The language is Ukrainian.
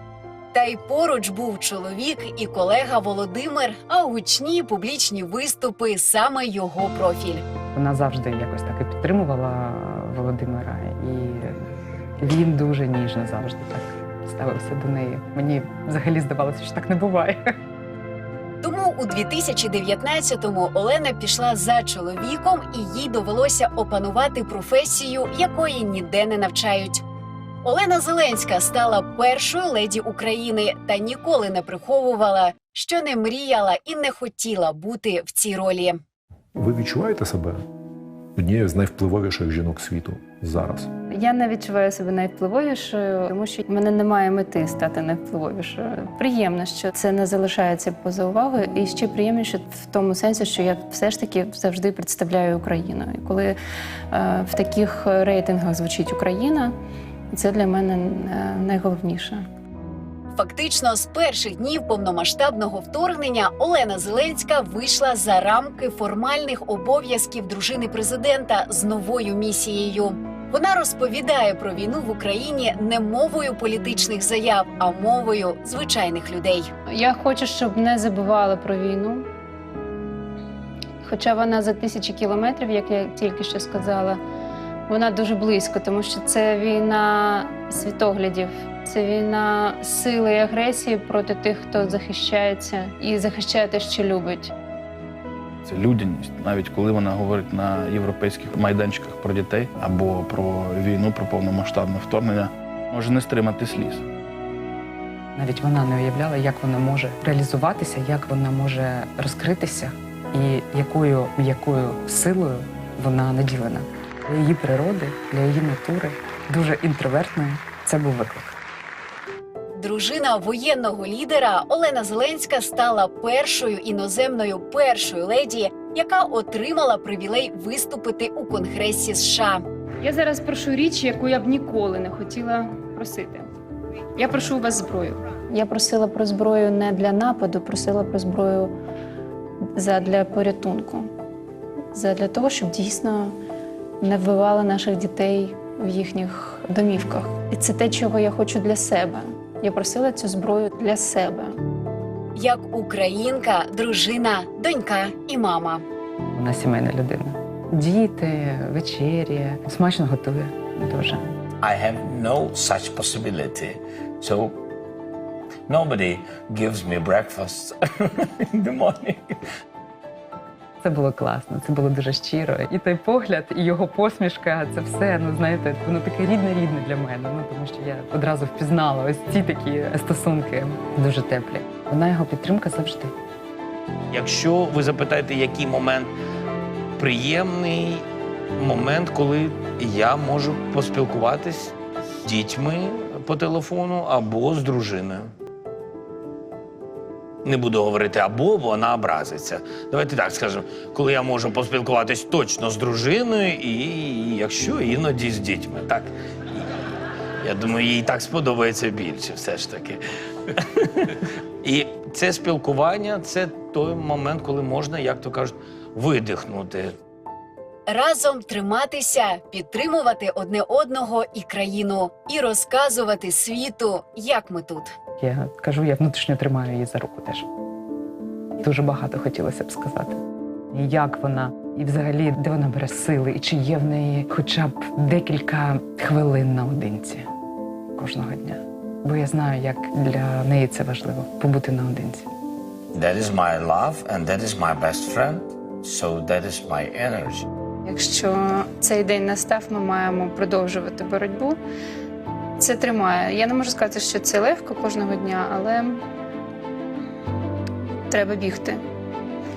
Та й поруч був чоловік і колега Володимир, а гучні публічні виступи саме його профіль. Вона завжди якось так і підтримувала Володимира, і він дуже ніжно завжди так ставився до неї. Мені взагалі здавалося, що так не буває. Тому у 2019-му Олена пішла за чоловіком, і їй довелося опанувати професію, якої ніде не навчають. Олена Зеленська стала першою леді України та ніколи не приховувала, що не мріяла і не хотіла бути в цій ролі. Ви відчуваєте себе однією з найвпливовіших жінок світу зараз? Я не відчуваю себе найвпливовішою, тому що в мене немає мети стати найвпливовішою. Приємно, що це не залишається поза увагою, і ще приємніше в тому сенсі, що я все ж таки завжди представляю Україну. І коли е, в таких рейтингах звучить Україна, це для мене е, найголовніше. Фактично, з перших днів повномасштабного вторгнення Олена Зеленська вийшла за рамки формальних обов'язків дружини президента з новою місією. Вона розповідає про війну в Україні не мовою політичних заяв, а мовою звичайних людей. Я хочу, щоб не забували про війну. Хоча вона за тисячі кілометрів, як я тільки що сказала, вона дуже близько, тому що це війна світоглядів, це війна сили і агресії проти тих, хто захищається і захищає те, що любить. Це людяність, навіть коли вона говорить на європейських майданчиках про дітей або про війну, про повномасштабне вторгнення, може не стримати сліз. Навіть вона не уявляла, як вона може реалізуватися, як вона може розкритися, і якою м'якою силою вона наділена. Для її природи, для її натури, дуже інтровертною, це був виклик. Дружина воєнного лідера Олена Зеленська стала першою іноземною першою леді, яка отримала привілей виступити у Конгресі США. Я зараз прошу річ, яку я б ніколи не хотіла просити. Я прошу у вас зброю. Я просила про зброю не для нападу, просила про зброю для порятунку. Для того, щоб дійсно не вбивали наших дітей в їхніх домівках. І це те, чого я хочу для себе. Я просила цю зброю для себе. Як українка, дружина, донька і мама. Вона сімейна людина. Діти, вечері, смачно готує дуже. I have no such possibility. So nobody gives me breakfast in the morning. Це було класно, це було дуже щиро. І той погляд, і його посмішка це все, ну знаєте, воно таке рідне-рідне для мене. Ну тому що я одразу впізнала ось ці такі стосунки дуже теплі. Вона його підтримка завжди. Якщо ви запитаєте, який момент приємний момент, коли я можу поспілкуватись з дітьми по телефону або з дружиною. Не буду говорити або вона образиться. Давайте так скажемо, коли я можу поспілкуватись точно з дружиною, і якщо іноді з дітьми. Так. Я думаю, їй так сподобається більше, все ж таки. І це спілкування це той момент, коли можна, як то кажуть, видихнути. Разом триматися, підтримувати одне одного і країну, і розказувати світу, як ми тут. Я кажу, я внутрішньо тримаю її за руку теж. Дуже багато хотілося б сказати. Як вона, і взагалі, де вона бере сили, і чи є в неї хоча б декілька хвилин наодинці кожного дня. Бо я знаю, як для неї це важливо побути наодинці. That is my love and that is my best friend. So that is my energy. Якщо цей день настав, ми маємо продовжувати боротьбу. Це тримає. Я не можу сказати, що це легко кожного дня, але треба бігти.